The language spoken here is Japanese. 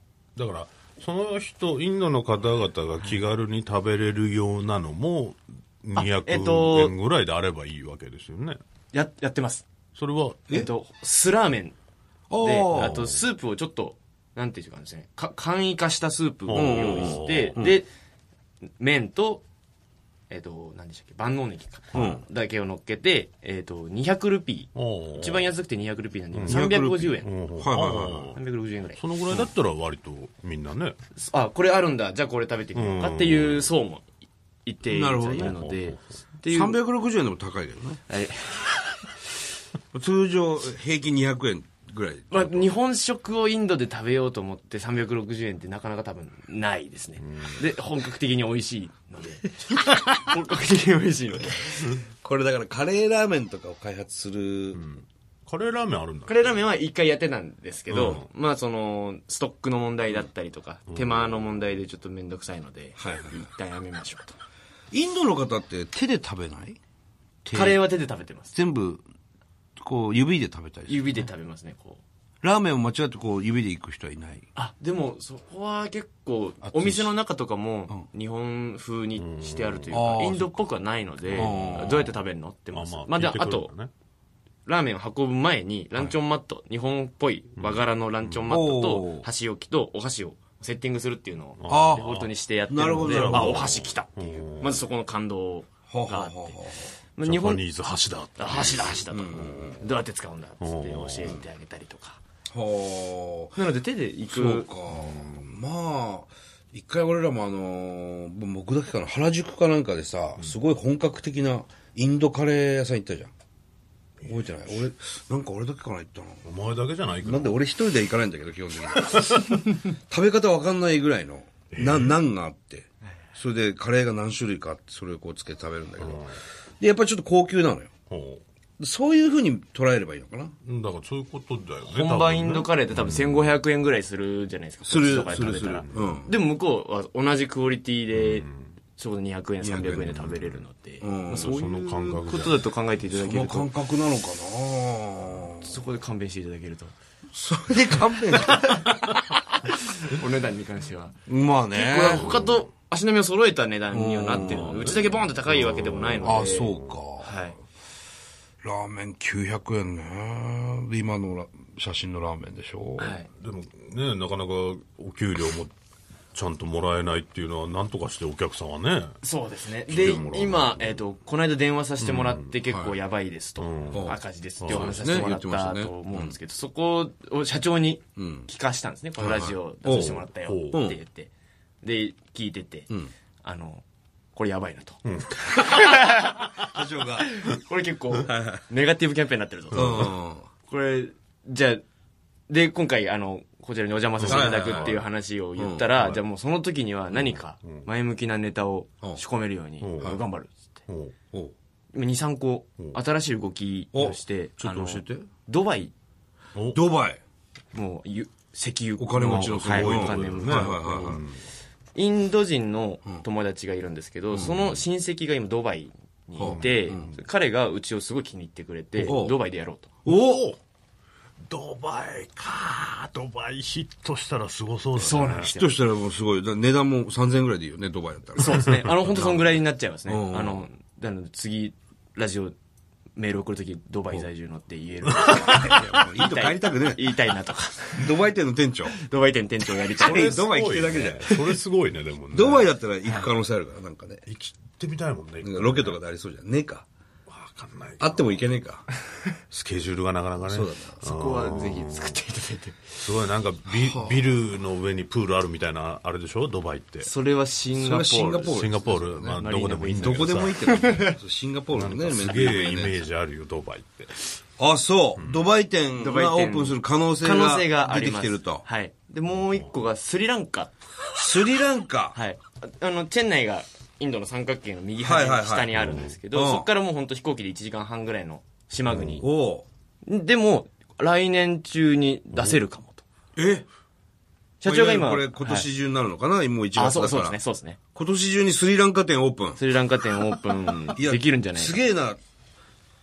だからその人インドの方々が気軽に食べれるようなのもえっと200円ぐらいであればいいわけですよねや、やってます。それはえっと、酢ラーメンで、ああとスープをちょっと、なんていうかですね、か簡易化したスープを用意して、うで、麺とえっ、と、何でしたっけ万能ネギか、うんだけを乗っけて、えっ、と、200ルピー。おー一番安くて200ルピーなんで、 250 350ルお円。ーはいはいはいはいあー360円ぐらい。そのぐらいだったら割とみんなね。あ、これあるんだ。じゃあこれ食べてみようかっていう層も一定いなるほどるので。っていう。 360円でも高いけどね。はい通常、平均200円ぐらい。まあ、日本食をインドで食べようと思って360円ってなかなか多分ないですね。で、本格的に美味しいので。 本格的に美味しいので。これだからカレーラーメンとかを開発する。カレーラーメンあるんだカ。レーラーメンは一回やってたんですけど、まあその、ストックの問題だったりとか、手間の問題でちょっとめんどくさいので、はいはいはい一旦やめましょうと。インドの方って手で食べない手カレーは手で食べてます。全部、こう、指で食べたりする。指で食べますね、こう。ラーメンを間違ってこう、指で行く人はいない。あ、でもそこは結構、お店の中とかも日本風にしてあるといううんあか、ーインドっぽくはないので、そっかどうやって食べるのってまあますまあ。。まあ、で聞いてあくれるとん、だねラーメンを運ぶ前に、ランチョンマット、日本っぽい和柄のランチョンマットうんおとー、箸置きとお箸をセッティングするっていうのを、あデフォルートにしてやってるなるほのどで、なるほどあ、お箸来たっていう、まずそこの感動ははがあはっては。まあジ日ャパ本、ニーズ箸だ。あ箸だ箸だと。どうやって使うんだっつってうん教えてあげたりとか。はあ。なので手で行そうくか。まあ、一回俺らもあのー僕だけかな、原宿かなんかでさ、すごい本格的なインドカレー屋さん行ったじゃん。覚えてない俺、なんか俺だけかな行ったの。お前だけじゃないかならん。で俺一人では行かないんだけど、基本的に。食べ方わかんないぐらいの、な、なんがあって。それでカレーが何種類かあって、それをこうつけて食べるんだけど。で、やっぱりちょっと高級なのよ。ほそういう風に捉えればいいのかな。うだからそういうことだよね。本場インドカカレーって多分1500円ぐらいするじゃないですか。するこっちとかで食べたらするするうんでも向こうは同じクオリティで、ちょうど200円、300円で食べれるので、んまあそういその感う覚でことだと考えていただこけのると、感覚なのかなそこで勘弁していた だけると。それで勘弁してお値段に関しては。まあこれはね。他と足並みを揃えた値段にはなってるので、うちだけボーンって高いわけでもないので。あ、そうか。はい。ラーメン900円ね。で今のラ写真のラーメンでしょ。はい。でもね、なかなかお給料もちゃんともらえないっていうのは、なんとかしてお客さんはね。そうですね。てでもらわな、い今、えっ、と、この間電話させてもらって結構やばいですと、赤字ですってお話しさせてもらっそうですね言ったてましたねと思うんですけど、そこを社長に聞かしたんですね。このラジオ出させてもらったよって言って。で、聞いてて、あの、これやばいなと。社長が。 これ結構、ネガティブキャンペーンになってるぞと。うん。これ、じゃあ、で、今回、あの、こちらにお邪魔させていただくっていう話を言ったら、じゃあもうその時には何か前向きなネタを仕込めるように、うんあの頑張るっつって。ほうおう今2、3個、新しい動きをして、ちょっとあの教えて。ドバイ、ドバイ。もう、ゆ石油の。お金持ちのすごはいい、とこおだよ金ね。持ちはいはいの。はいはい。インド人の友達がいるんですけど、その親戚が今ドバイにいて、彼がうちをすごい気に入ってくれて、おドバイでやろうと。おドバイかドバイヒットしたらすごそうだね。そうなんでヒすッよト。したらもうすごい。だ値段も3000円ぐらいでいいよね、ドバイだったら。そうで すね。あの、本当そのぐらいになっちゃいますね。うんあの、なので次、ラジオ、メール送るとき、ドバイ在住のって 言える。インド帰りたくねえ。言いたい なとか。ドバイ店の店長。ドバイ店店長やりたい。ドバイ来てるだけじゃん。それすごいね、でもね。ドバイだったら行く可能性あるから、なんかね。生きてみたいもんね。なんかロケとかでありそうじゃん。ねえか。わかんないけどあってもいけねえか。スケジュールがなかなかね。そうだな。そこはぜひ作っていただいて。すごい、なんかビビルの上にプールあるみたいな、あれでしょドバイって。それはシンガポール。それはシンガポールシンガポール、まあ、マどリーこでナももいいいいんんだどけこでどさ。もいいってね。そうシンガポールのね、すげえイメージあるよ、ドバイって。あ、そう。ドバイ店ドバイが店オープンする可能性可能性ががあ出てりきます。てると。はい。で、もう一個がスリランカ。スリランカ。はい。ああの、チェン内がインドの三角形の右端はいはいはのい下にあるんですけど、うんそこからもう本当飛行機で1時間半ぐらいの島国。おうでも、来年中に出せるかもと。え社長まが今。あいわゆるこれ今はい年中になるのかな、もう1月だから。あ、そうそうですね、そうですね。今年中にスリランカ店オープン。スリランカ店オープンいやできるんじゃないすかげえな。